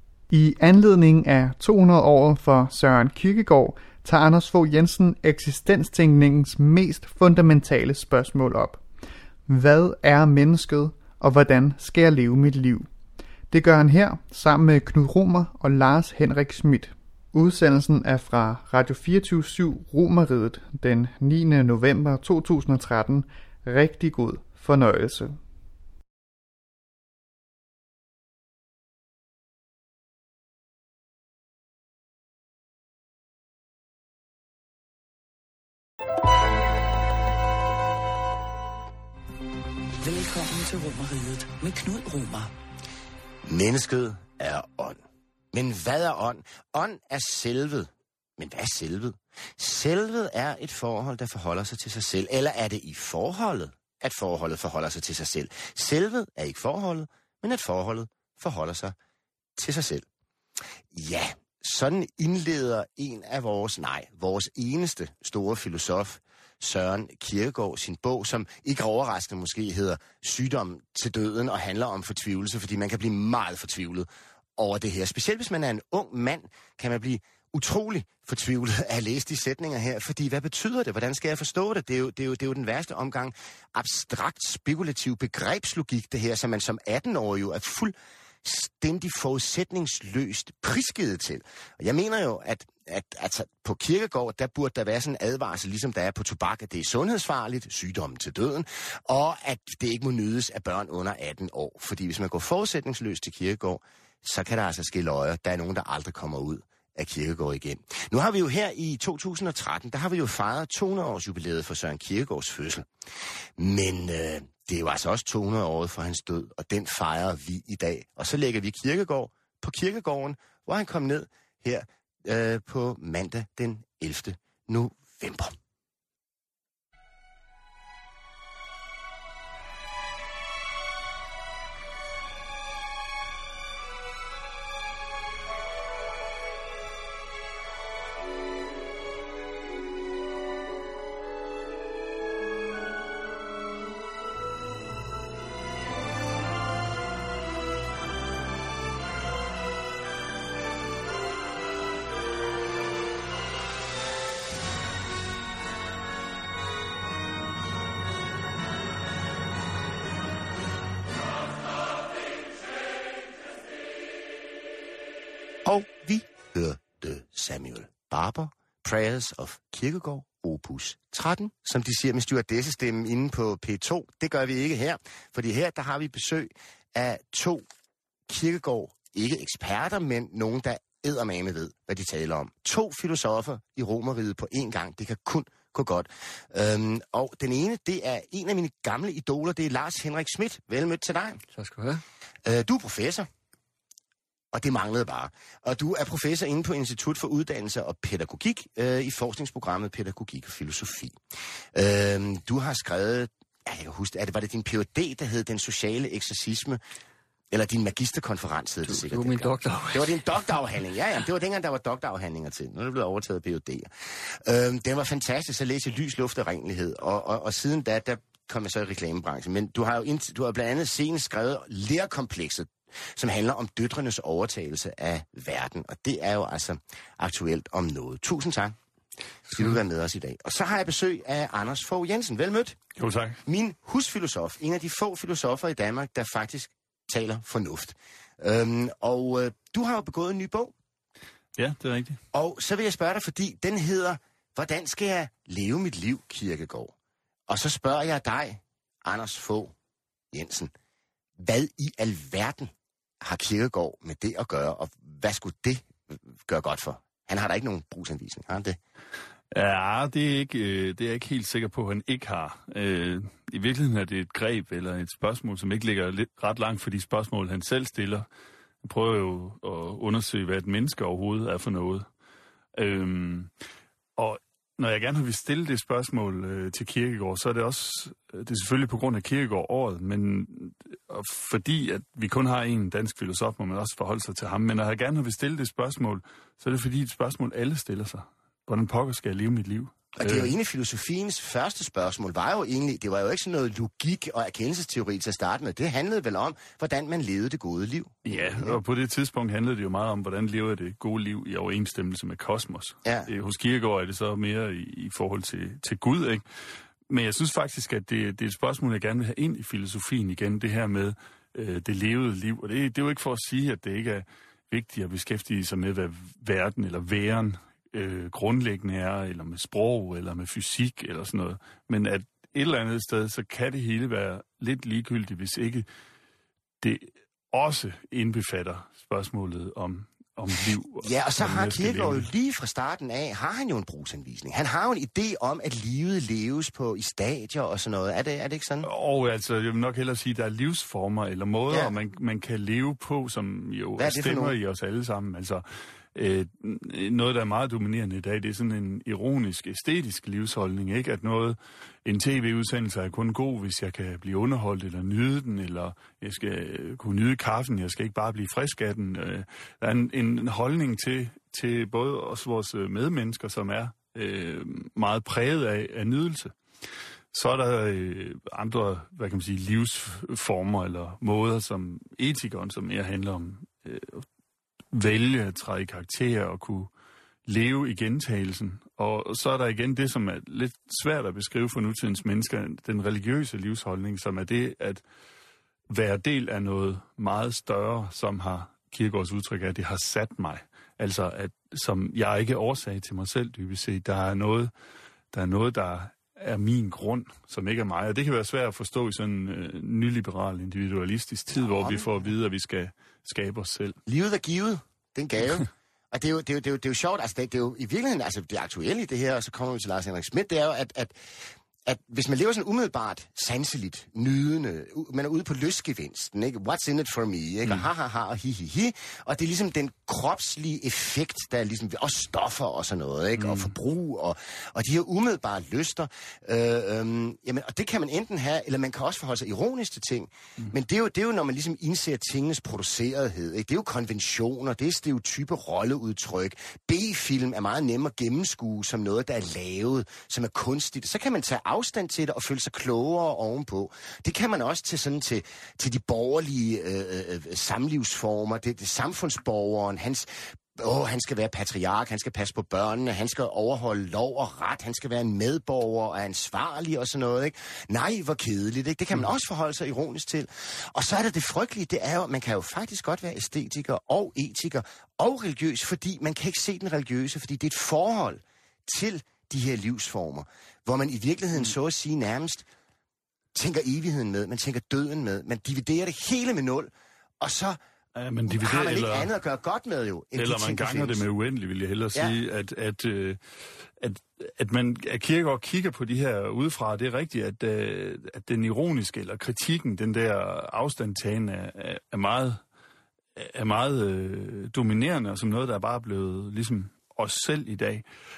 I anledning af 200 år for Søren Kierkegaard tager Anders Fogh Jensen eksistenstænkningens mest fundamentale spørgsmål op. Hvad er mennesket, og hvordan skal jeg leve mit liv? Det gør han her sammen med Knud Romer og Lars Henrik Schmidt. Udsendelsen er fra Radio 24 Romeriet den 9. november 2013. Rigtig god fornøjelse. Velkommen til Romeriet med Knud Romer. Mennesket er ånd. Men hvad er ånd? Ånd er selvet. Men hvad er selvet? Selvet er et forhold, der forholder sig til sig selv. Eller er det i forholdet, at forholdet forholder sig til sig selv? Selvet er ikke forholdet, men at forholdet forholder sig til sig selv. Ja, sådan indleder en af vores, nej, vores eneste store filosof, Søren Kierkegaard, sin bog, som ikke overraskende måske hedder Sygdom til døden og handler om fortvivlelse, fordi man kan blive meget fortvivlet over det her. Specielt hvis man er en ung mand, kan man blive utrolig fortvivlet af at læse de sætninger her, fordi hvad betyder det? Hvordan skal jeg forstå det? Det er jo, det er jo, det er jo den værste omgang abstrakt, spekulativ begrebslogik, det her, som man som 18-årig jo er fuldstændig forudsætningsløst prisgivet til. Og jeg mener jo, at, at, at på kirkegård, der burde der være sådan en advarsel, ligesom der er på tobak, at det er sundhedsfarligt, sygdommen til døden, og at det ikke må nydes af børn under 18 år. Fordi hvis man går forudsætningsløst til kirkegård, så kan der altså ske løjer. Der er nogen, der aldrig kommer ud af Kirkegård igen. Nu har vi jo her i 2013, der har vi jo fejret 200 års jubilæet for Søren Kierkegaards fødsel. Men øh, det er jo altså også 200 år for hans død, og den fejrer vi i dag. Og så lægger vi Kirkegård på kirkegården, hvor han kom ned her øh, på mandag den 11. november. Barber, Prayers of Kirkegaard, opus 13, som de siger med stewardessestemmen inde på P2. Det gør vi ikke her, fordi her der har vi besøg af to Kirkegaard, ikke eksperter, men nogen, der eddermame ved, hvad de taler om. To filosofer i Romeriet på én gang, det kan kun gå godt. Øhm, og den ene, det er en af mine gamle idoler, det er Lars Henrik Schmidt. Vel mødt til dig. Tak skal du have. Øh, du er professor, og det manglede bare. Og du er professor inde på Institut for Uddannelse og Pædagogik øh, i forskningsprogrammet Pædagogik og Filosofi. Øh, du har skrevet, ja, jeg kan huske, er det, var det din Ph.D., der hed Den Sociale Eksorcisme? Eller din magisterkonferens hed det sikkert. du er min doktor. Det var din doktorafhandling. Ja, ja, det var dengang, der var doktorafhandlinger til. Nu er det blevet overtaget Ph.D.'er. Øhm, den var fantastisk at læse lys, luft og renlighed. Og, og, og siden da, der kom jeg så i reklamebranchen. Men du har jo ind, du har blandt andet senest skrevet Lærkomplekset, som handler om døtrenes overtagelse af verden. Og det er jo altså aktuelt om noget. Tusind tak, skal du være med os i dag. Og så har jeg besøg af Anders Fogh Jensen. Velmødt. Jo, tak. Min husfilosof, en af de få filosofer i Danmark, der faktisk taler fornuft. Øhm, og øh, du har jo begået en ny bog, Ja, det er rigtigt. og så vil jeg spørge dig, fordi den hedder, Hvordan skal jeg leve mit liv, Kirkegård? Og så spørger jeg dig, Anders Fogh Jensen, hvad i alverden har Kirkegård med det at gøre, og hvad skulle det gøre godt for? Han har da ikke nogen brugsanvisning, har han det? Ja, det er, ikke, øh, det er jeg ikke helt sikker på, at han ikke har. Øh, I virkeligheden er det et greb eller et spørgsmål, som ikke ligger lidt, ret langt for de spørgsmål, han selv stiller. Han prøver jo at undersøge, hvad et menneske overhovedet er for noget. Øh, og når jeg gerne vil stille det spørgsmål øh, til Kirkegård, så er det også, øh, det er selvfølgelig på grund af Kirkegård-året, men og fordi at vi kun har en dansk filosof, må man også forholde sig til ham. Men når jeg gerne vil stille det spørgsmål, så er det fordi et spørgsmål, alle stiller sig. Hvordan pokker skal jeg leve mit liv? Og det er jo egentlig filosofiens første spørgsmål, var jo egentlig, det var jo ikke sådan noget logik og erkendelsesteori til at starte med. Det handlede vel om, hvordan man levede det gode liv. Ja, og på det tidspunkt handlede det jo meget om, hvordan lever det gode liv i overensstemmelse med kosmos. Ja. Øh, Hos Kierkegaard er det så mere i, i forhold til, til Gud, ikke? Men jeg synes faktisk, at det, det er et spørgsmål, jeg gerne vil have ind i filosofien igen, det her med øh, det levede liv. Og det, det er jo ikke for at sige, at det ikke er vigtigt at beskæftige sig med, hvad verden eller væren øh, grundlæggende er, eller med sprog, eller med fysik, eller sådan noget. Men at et eller andet sted, så kan det hele være lidt ligegyldigt, hvis ikke det også indbefatter spørgsmålet om, om liv. Ja, og så har Kierkegaard jo lige fra starten af, har han jo en brugsanvisning. Han har jo en idé om, at livet leves på i stadier og sådan noget. Er det, er det ikke sådan? Og altså, jeg vil nok hellere sige, at der er livsformer eller måder, Ja. man, man kan leve på, som jo er stemmer i os alle sammen. Altså, øh, noget, der er meget dominerende i dag, det er sådan en ironisk, æstetisk livsholdning, ikke? At noget, en tv-udsendelse er kun god, hvis jeg kan blive underholdt eller nyde den, eller jeg skal øh, kunne nyde kaffen, jeg skal ikke bare blive frisk af den. Øh, der er en, en holdning til, til både os vores øh, medmennesker, som er øh, meget præget af, af nydelse. Så er der øh, andre, hvad kan man sige, livsformer eller måder, som etikeren, som mere handler om øh, vælge at træde i karakter og kunne leve i gentagelsen. Og så er der igen det, som er lidt svært at beskrive for nutidens mennesker, den religiøse livsholdning, som er det at være del af noget meget større, som har Kierkegaards udtryk af, at det har sat mig. Altså, at som jeg ikke er årsag til mig selv, dybest set. Der er noget, der er noget, der er min grund, som ikke er mig. Og det kan være svært at forstå i sådan en øh, nyliberal, individualistisk tid, hvor vi får at vide, at vi skal skabe os selv. Livet er givet. Det er en gave. Og det er, jo, det, er jo, det, er jo, det er jo sjovt, altså det, det er jo i virkeligheden, altså det aktuelle i det her, og så kommer vi til Lars Henrik Schmidt, det er jo, at, at, at hvis man lever sådan umiddelbart, sanseligt, nydende, man er ude på løsgevinsten, ikke? What's in it for me, ikke? Mm. Og ha, ha, ha, og hi, hi, hi. Og det er ligesom den kropslige effekt, der er ligesom, også stoffer og sådan noget, ikke? Mm. Og forbrug, og, og de her umiddelbare lyster. Øh, øhm, jamen, og det kan man enten have, eller man kan også forholde sig ironisk til ting. Mm. Men det er, jo, det er jo, når man ligesom indser tingenes producerethed, ikke? Det er jo konventioner, det er stereotype rolleudtryk. B-film er meget nemmere at gennemskue som noget, der er lavet, som er kunstigt. Så kan man tage afstand til det og føle sig klogere ovenpå. Det kan man også til sådan til, til de borgerlige øh, øh, samlivsformer, det, det samfundsborgeren, hans Åh, han skal være patriark, han skal passe på børnene, han skal overholde lov og ret, han skal være en medborger og ansvarlig og sådan noget, ikke? Nej, hvor kedeligt, ikke? Det kan man også forholde sig ironisk til. Og så er der det frygtelige, det er jo, at man kan jo faktisk godt være æstetiker og etiker og religiøs, fordi man kan ikke se den religiøse, fordi det er et forhold til de her livsformer, hvor man i virkeligheden så at sige nærmest tænker evigheden med, man tænker døden med, man dividerer det hele med nul, og så Ja, men har dividerer, man ikke eller, andet at gøre godt med jo, end eller de man ganger det med uendelig, vil jeg hellere Ja. sige, at, at, øh, at, at man at Kierkegaard kigger på de her udefra, det er rigtigt, at, øh, at den ironiske eller kritikken, den der afstandtagen er, er, er meget, er meget øh, dominerende, og som noget, der er bare blevet ligesom os selv i dag.